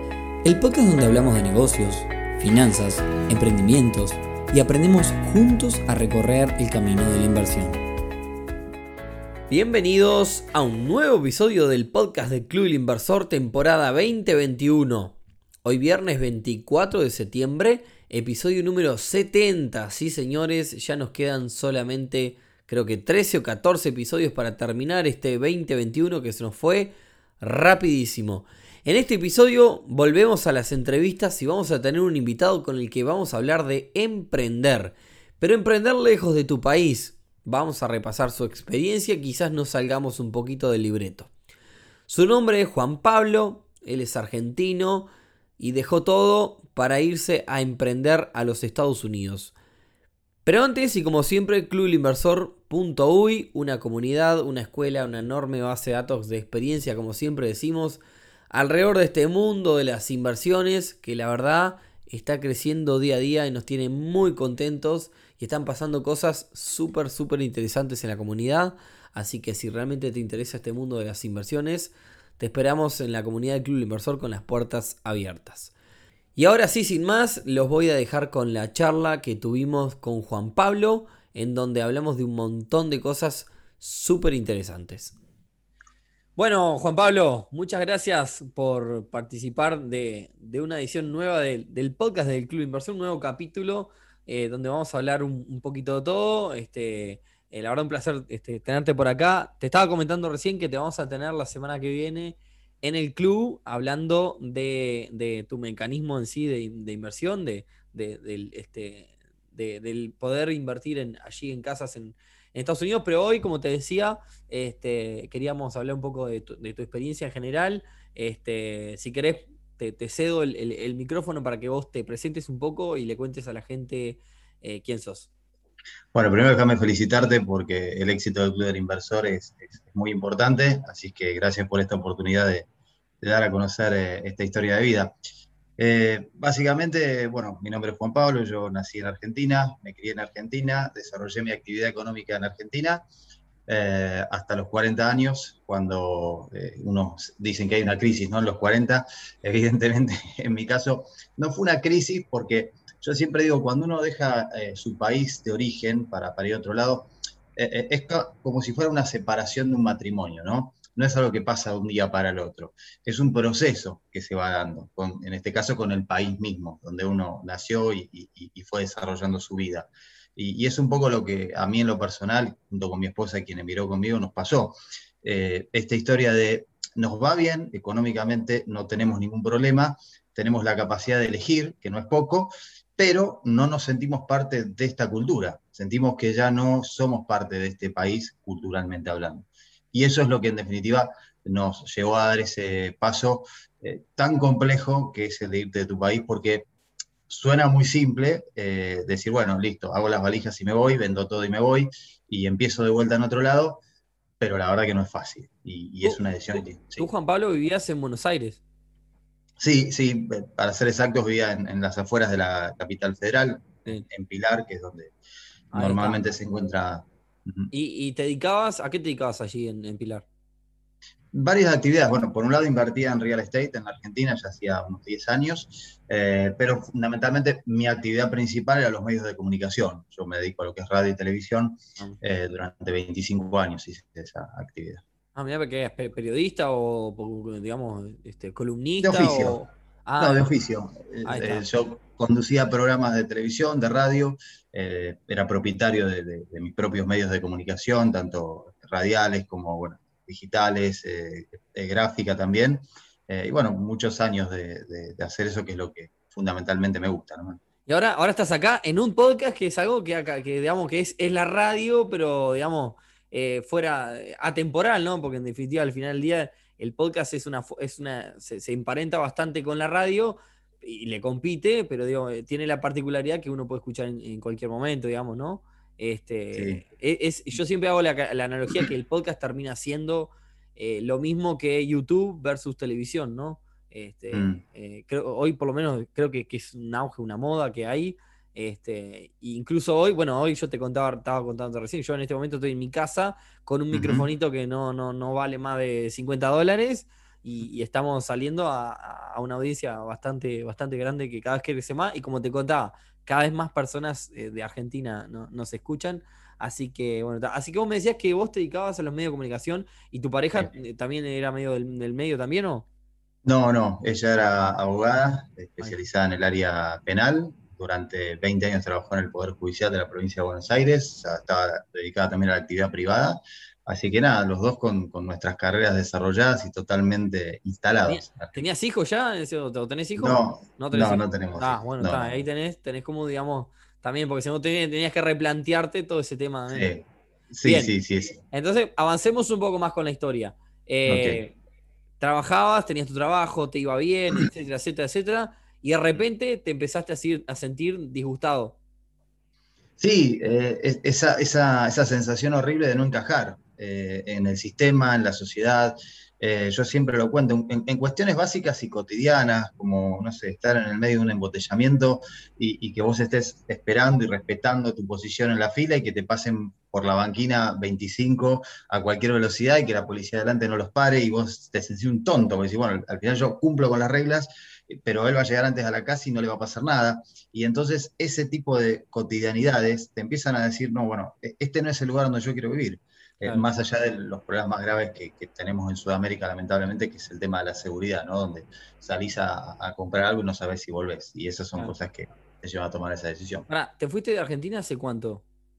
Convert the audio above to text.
el podcast donde hablamos de negocios, finanzas, emprendimientos y aprendemos juntos a recorrer el camino de la inversión. Bienvenidos a un nuevo episodio del podcast del Club del Inversor temporada 2021. Hoy viernes 24 de septiembre, episodio número 70. Sí señores, ya nos quedan solamente creo que 13 o 14 episodios para terminar este 2021 que se nos fue rapidísimo. En este episodio volvemos a las entrevistas y vamos a tener un invitado con el que vamos a hablar de emprender. Pero emprender lejos de tu país. Vamos a repasar su experiencia, quizás nos salgamos un poquito del libreto. Su nombre es Juan Pablo, él es argentino y dejó todo para irse a emprender a los Estados Unidos. Pero antes, y como siempre, clubinversor.uy, una comunidad, una escuela, una enorme base de datos de experiencia, como siempre decimos, alrededor de este mundo de las inversiones, que la verdad está creciendo día a día y nos tiene muy contentos y están pasando cosas súper, súper interesantes en la comunidad. Así que si realmente te interesa este mundo de las inversiones, te esperamos en la comunidad del Club Inversor con las puertas abiertas. Y ahora sí, sin más, los voy a dejar con la charla que tuvimos con Juan Pablo, en donde hablamos de un montón de cosas súper interesantes. Bueno, Juan Pablo, muchas gracias por participar de, una edición nueva del podcast del Club Inversión, un nuevo capítulo eh, donde vamos a hablar un, poquito de todo. Este, eh, la verdad, un placer este, tenerte por acá. Te estaba comentando recién que te vamos a tener la semana que viene en el club hablando de, tu mecanismo en sí de, inversión, de, este, del poder invertir en, allí en casas en, Estados Unidos, pero hoy, como te decía, este, queríamos hablar un poco de tu, experiencia en general. Este, si querés, te, cedo el, micrófono para que vos te presentes un poco y le cuentes a la gente eh, quién sos. Bueno, primero déjame felicitarte porque el éxito del Club del Inversor es, muy importante, así que gracias por esta oportunidad de, dar a conocer eh, esta historia de vida. Eh, básicamente, bueno, mi nombre es Juan Pablo, yo nací en Argentina, me crié en Argentina, desarrollé mi actividad económica en Argentina eh, hasta los 40 años, cuando unos dicen que hay una crisis, ¿no? En los 40, evidentemente, en mi caso, no fue una crisis porque yo siempre digo, cuando uno deja eh, su país de origen para, ir a otro lado, eh, eh, es como si fuera una separación de un matrimonio, ¿no? No es algo que pasa de un día para el otro, es un proceso que se va dando, en este caso con el país mismo, donde uno nació y, fue desarrollando su vida. Y, es un poco lo que a mí en lo personal, junto con mi esposa, quien emigró conmigo, nos pasó. esta historia de nos va bien económicamente, no tenemos ningún problema, tenemos la capacidad de elegir, que no es poco, pero no nos sentimos parte de esta cultura, sentimos que ya no somos parte de este país culturalmente hablando. Y eso es lo que en definitiva nos llevó a dar ese paso eh, tan complejo que es el de irte de tu país, porque suena muy simple eh, decir, bueno, listo, hago las valijas y me voy, vendo todo y me voy, y empiezo de vuelta en otro lado, pero la verdad que no es fácil, y, es una decisión. Tú, Juan Pablo, vivías en Buenos Aires. Sí, sí, para ser exactos, vivía en, las afueras de la capital federal, en Pilar, que es donde normalmente se encuentra. ¿Y, te dedicabas, a qué te dedicabas allí en, Pilar? Varias actividades. Bueno, por un lado invertía en real estate en Argentina ya hacía unos 10 años, eh, pero fundamentalmente mi actividad principal era los medios de comunicación. Yo me dedico a lo que es radio y televisión. Ah. Eh, durante 25 años hice esa actividad. Ah, mira, porque es periodista o, digamos, este, columnista. De oficio. Ah, no, de oficio. Eh, yo conducía programas de televisión, de radio, eh, era propietario de, mis propios medios de comunicación, tanto radiales como bueno, digitales, eh, gráfica también. y bueno, muchos años de, hacer eso, que es lo que fundamentalmente me gusta. Y ahora, ahora estás acá en un podcast que es algo que, que digamos, que es, es la radio, pero digamos eh, fuera eh, atemporal, ¿no? Porque en definitiva al final del día el podcast es una, es una se, emparenta bastante con la radio y le compite, pero digo, eh, tiene la particularidad que uno puede escuchar en, cualquier momento, digamos, ¿no? Este, e, es, yo siempre hago la, analogía que el podcast termina siendo lo mismo que YouTube versus televisión, ¿no? Este, mm. hoy por lo menos creo que, que, es un auge, una moda que hay, este, incluso hoy, bueno, hoy yo te contaba, estaba contando recién, yo en este momento estoy en mi casa con un microfonito que no, no, no vale más de 50 dólares, y, estamos saliendo a, una audiencia bastante, bastante grande que cada vez crece más y como te contaba, cada vez más personas eh, de Argentina nos escuchan. Así que, bueno, así que vos me decías que vos te dedicabas a los medios de comunicación y tu pareja eh, también era medio del, medio también, ¿o? No, no, ella era abogada, especializada en el área penal. Durante 20 años trabajó en el Poder Judicial de la provincia de Buenos Aires, estaba dedicada también a la actividad privada. Así que nada, los dos con, nuestras carreras desarrolladas y totalmente instalados. ¿Tenías hijos ya? ¿O tenés hijos? No, no, tenemos. Ah, bueno, ahí tenés, tenés como, digamos, también, porque si no tenías que replantearte todo ese tema. Sí, sí, sí, sí, Entonces, avancemos un poco más con la historia. Eh, trabajabas, tenías tu trabajo, te iba bien, etcétera, etcétera, etcétera, y de repente te empezaste a, sentir disgustado. Sí, eh, esa, esa, esa, sensación horrible de no encajar eh, en el sistema, en la sociedad. Eh, yo siempre lo cuento, en, cuestiones básicas y cotidianas, como, no sé, estar en el medio de un embotellamiento y, que vos estés esperando y respetando tu posición en la fila y que te pasen por la banquina 25 a cualquier velocidad y que la policía adelante no los pare y vos te sentís un tonto, porque bueno, al final yo cumplo con las reglas, pero él va a llegar antes a la casa y no le va a pasar nada. Y entonces ese tipo de cotidianidades te empiezan a decir, no, bueno, e, este no es el lugar donde yo quiero vivir. Eh, más allá de los problemas más graves que, tenemos en Sudamérica, lamentablemente, que es el tema de la seguridad, ¿no? Donde salís a, comprar algo y no sabes si volvés. Y esas son cosas que te llevan a tomar esa decisión. Ahora, ¿te fuiste de Argentina hace cuánto?